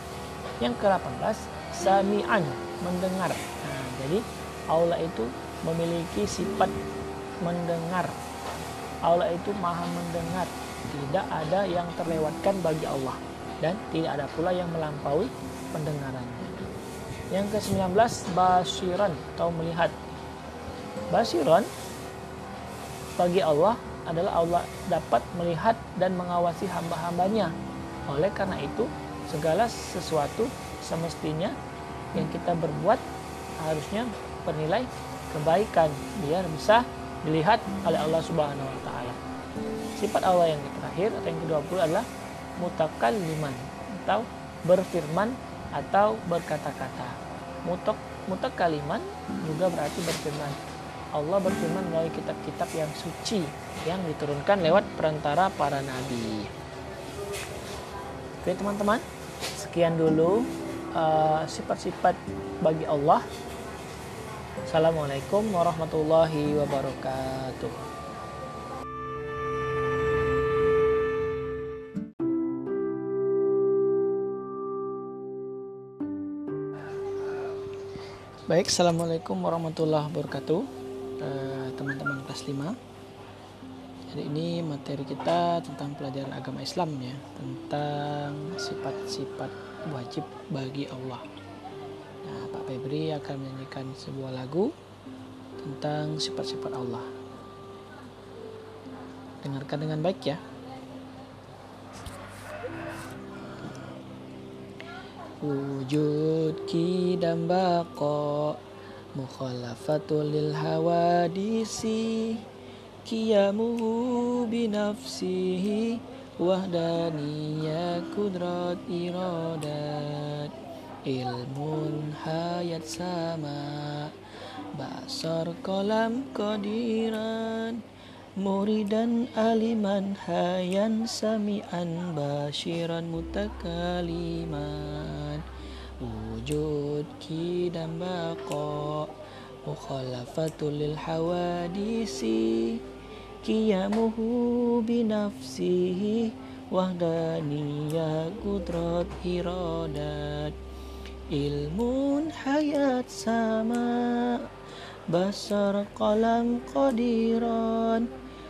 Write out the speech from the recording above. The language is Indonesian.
Yang ke-18 sami'an mendengar. Nah, jadi Allah itu memiliki sifat mendengar. Allah itu maha mendengar. Tidak ada yang terlewatkan bagi Allah. Dan tidak ada pula yang melampaui pendengarannya yang ke-19 basiran atau melihat. Basiran bagi Allah adalah Allah dapat melihat dan mengawasi hamba-hambanya. Oleh karena itu, segala sesuatu semestinya yang kita berbuat harusnya bernilai kebaikan biar bisa dilihat oleh Allah Subhanahu wa taala. Sifat Allah yang terakhir atau yang ke-20 adalah mutakalliman atau berfirman atau berkata-kata. Mutak mutakaliman juga berarti berfirman Allah berfirman melalui kitab-kitab yang suci yang diturunkan lewat perantara para nabi. Oke teman-teman, sekian dulu uh, sifat-sifat bagi Allah. Assalamualaikum warahmatullahi wabarakatuh. Baik, Assalamualaikum warahmatullahi wabarakatuh. Eh, teman-teman kelas 5 jadi ini materi kita tentang pelajaran agama Islam ya tentang sifat-sifat wajib bagi Allah. Nah Pak Febri akan menyanyikan sebuah lagu tentang sifat-sifat Allah. Dengarkan dengan baik ya. Wujud kidam bako mukhalafatul lil hawadisi kiyamuhu binafsihi wahdaniyya kudrat iradat ilmun hayat sama basar kolam kodiran muridan aliman hayan sami'an basyiran mutakaliman wujud kidam baqa mukhalafatul lil hawadisi. Kiyamuhu binafsihi wahdaniyah kudrat iradat ilmun hayat sama basar qalam qadiran